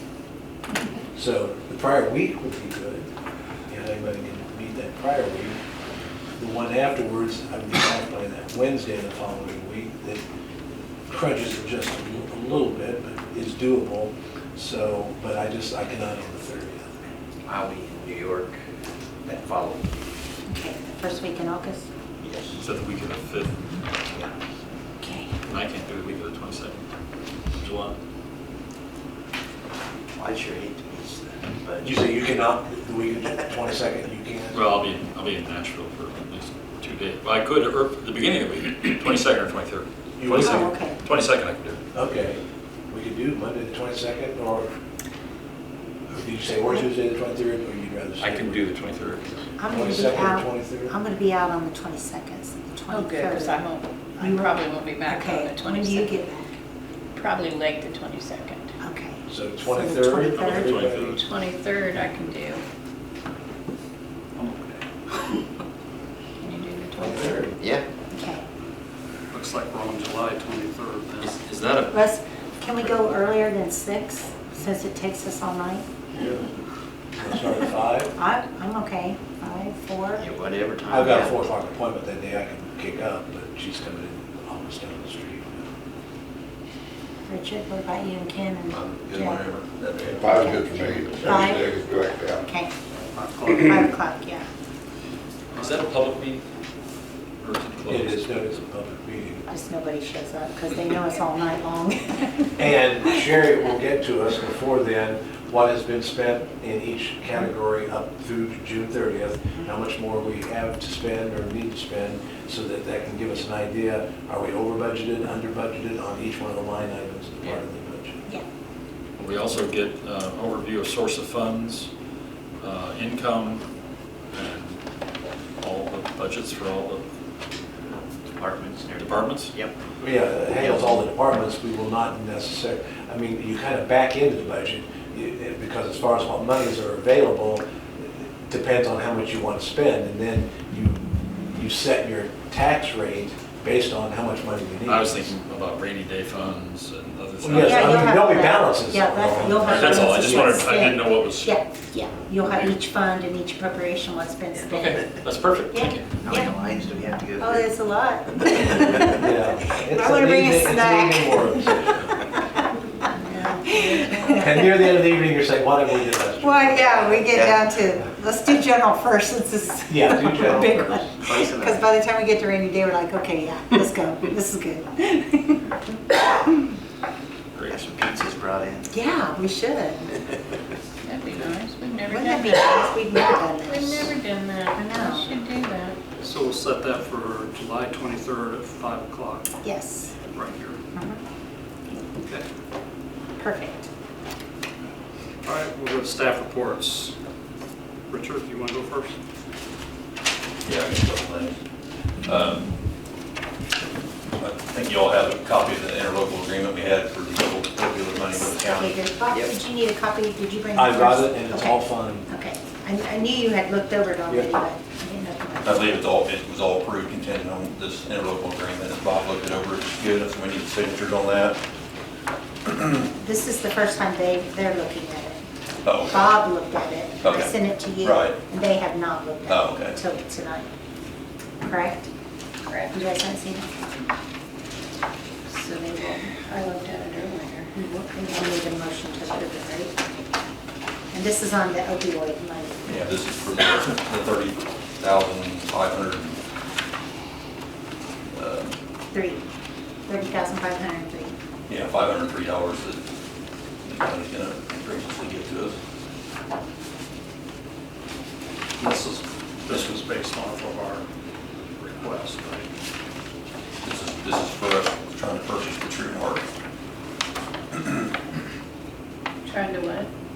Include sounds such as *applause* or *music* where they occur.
So the prior week would be good, if anybody can meet that prior week. The one afterwards, I would be back by that Wednesday the following week, that crunches it just a little- a little bit, but it's doable. So, but I just, I cannot on the 30th. I'll be in New York that following. Okay, first week in August? Yes. Is that the week of the 5th? Okay. And I can't do the week of the 22nd, July. I sure hate to miss that, but. You say you cannot, the week of the 22nd, you can? Well, I'll be, in- I'll be in Nashville for at least two days. Well, I could, or the beginning of the week, *clears throat* 22nd or 23rd. You 22nd. will? Oh, okay. 22nd I can do. Okay, we could do Monday the 22nd, or or did you say, or Tuesday the 23rd, or you'd rather? I say- can do the 23rd. I'm gonna be 22nd or out, 23rd? I'm gonna be out on the 22nd, so the 23rd. Oh, good, because I won't, I You- probably won't be back on the Okay, when do you get 22nd. back? Probably late the 22nd. Okay. So the 23rd? 23rd. 23rd. 23rd I can do. Can you do the 23rd? 23rd. Yeah. Okay. Looks like we're on July 23rd now. Is is that a, Russ, can we go earlier than six, since it takes us all night? Yeah. Start at five? I, I'm okay, five, four. Yeah, whatever time. I've got a four o'clock appointment that day I can kick up, but she's coming in almost down the street. Richard, what about you and Ken and Jack? Five's good for me. Five? Tuesday's direct out. Okay, *coughs* Five o'clock. five o'clock, yeah. is that a public meeting? Or is it closed? It is, no, it's a public meeting. Just nobody shows up, because they know it's all night long. And Sherry will get to us before then, what has been spent in each category up through June 30th, how much more we have to spend or need to spend, so that that can give us an idea, are we over budgeted, under budgeted on each one of the line items as part of the budget? Yeah. We also get uh, overview of source of funds, uh, income, and all the budgets for all Departments and the everything. departments. Yep. Yeah, it uh, handles all the departments, we will not necessarily, I mean, you kind of back into the budget, you- eh, because as far as what monies are available, it depends on how much you want to spend, and then you, you set your tax rate based on how much money you need. I was thinking about rainy day funds and other things. Well, yes, Yeah, I you'll mean, have there'll be that. balances. Yeah, that's, you'll have. That's all, I balances just wanted, what's I didn't spent. know what was. Yeah, yeah, you'll have each fund and each preparation what's been Okay, spent. that's perfect, thank you. How many Yeah. lines do we have to go through? Oh, there's *laughs* a lot. Yeah, it's I wanna an bring evening- a it's an snack. evening work. *laughs* And near the end of the evening, you're saying, what have we did last year? Well, yeah, we get Yeah. down to, let's do general first, since this is Yeah, do general *laughs* a big first. one. Close enough. Because by the time we get to rainy day, we're like, okay, yeah, let's go, this is good. *laughs* Have some pizzas brought in. Yeah, we should. That'd be nice, we've Wouldn't never done that be that. nice? We've never done We've this. never done that, I know. we should do that. So we'll set that for July 23rd at 5 o'clock, Yes, right here. Mhm. Okay. perfect. All right, we'll go to staff reports. Richard, you want to go first? Yeah, I can go with that. Um, I think you all have a copy of the interlocal agreement we had for the local opioid money with the Okay, county. good. Bob, Yep. did you need a copy? Did you bring? I got first? it, and it's Okay. all fine. Okay, I, I knew you had looked over it already, Yeah. but I didn't know. if you- I believe it's all, it was all approved contingent on this interlocal agreement. As Bob looked it over, it's good, so we need signatures on that. This is the first time they, they're looking at it. Oh, okay. Bob looked at it. I Okay. sent it to you. Right. And they have not looked at it. Oh, okay. Till tonight. Correct? Correct. You guys haven't seen it? So they will, I looked at it earlier. You will- you will need a motion to approve it, right? And this is on the opioid money. Yeah, this is for the thirty thousand five hundred. uh, Three, thirty thousand five hundred and three. Yeah, five hundred and three dollars that the county's gonna graciously give to us. This is, this was based off of our request, right? This is, this is for us trying to purchase the True North. Trying to what?